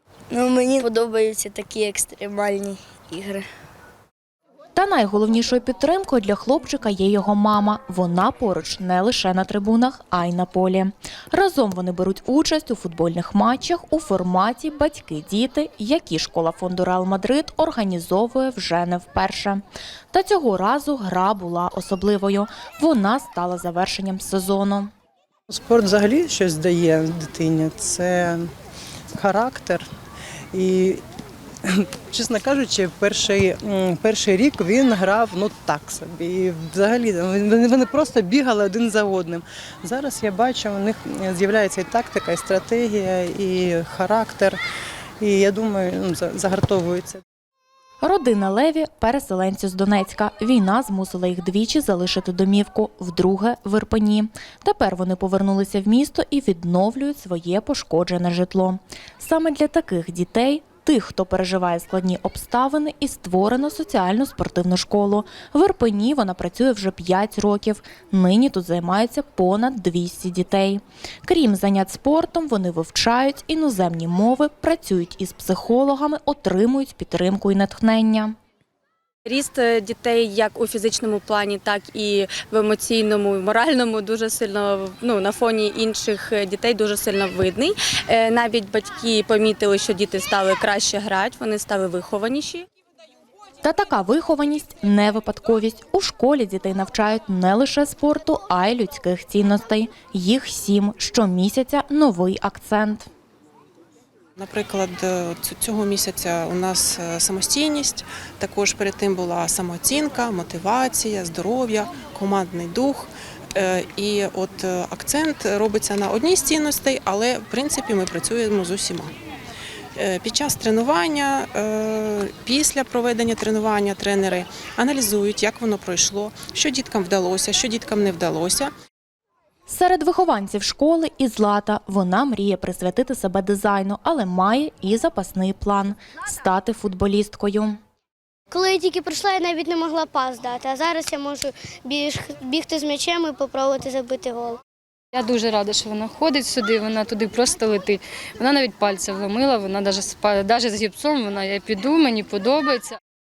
Ну, мені подобаються такі екстремальні ігри. Та найголовнішою підтримкою для хлопчика є його мама. Вона поруч не лише на трибунах, а й на полі. Разом вони беруть участь у футбольних матчах у форматі Батьки-діти, які школа фонду Реал Мадрид організовує вже не вперше. Та цього разу гра була особливою. Вона стала завершенням сезону. Спорт взагалі щось дає дитині. Це характер. І, чесно кажучи, перший, перший рік він грав ну так собі. І взагалі вони, вони просто бігали один за одним. Зараз я бачу, у них з'являється і тактика, і стратегія, і характер. І я думаю, ну, за- загартовуються. Родина Леві переселенці з Донецька. Війна змусила їх двічі залишити домівку, вдруге в Ірпені. Тепер вони повернулися в місто і відновлюють своє пошкоджене житло. Саме для таких дітей. Тих, хто переживає складні обставини, і створено соціальну спортивну школу. В Ірпені вона працює вже 5 років. Нині тут займаються понад 200 дітей. Крім занять спортом, вони вивчають іноземні мови, працюють із психологами, отримують підтримку і натхнення. Ріст е, дітей як у фізичному плані, так і в емоційному, і моральному дуже сильно ну на фоні інших е, дітей дуже сильно видний. Е, Навіть батьки помітили, що діти стали краще грати, вони стали вихованіші. Та така вихованість не випадковість. У школі дітей навчають не лише спорту, а й людських цінностей. Їх сім. Щомісяця новий акцент. Наприклад, е, цього місяця у нас е, самостійність. Також перед тим була самооцінка, мотивація, здоров'я, командний дух. Е, І от акцент робиться на одній з цінностей, але в принципі ми працюємо з усіма. Під час тренування, після проведення тренування тренери аналізують, як воно пройшло, що діткам вдалося, що діткам не вдалося. Серед вихованців школи і Злата. Вона мріє присвятити себе дизайну, але має і запасний план стати футболісткою. Коли я тільки прийшла, я навіть не могла пас дати, а зараз я можу бігти з м'ячем і спробувати забити гол. Я дуже рада, що вона ходить сюди, вона туди просто летить. Вона навіть пальця вломила, вона навіть з гіпсом, вона я піду, мені подобається.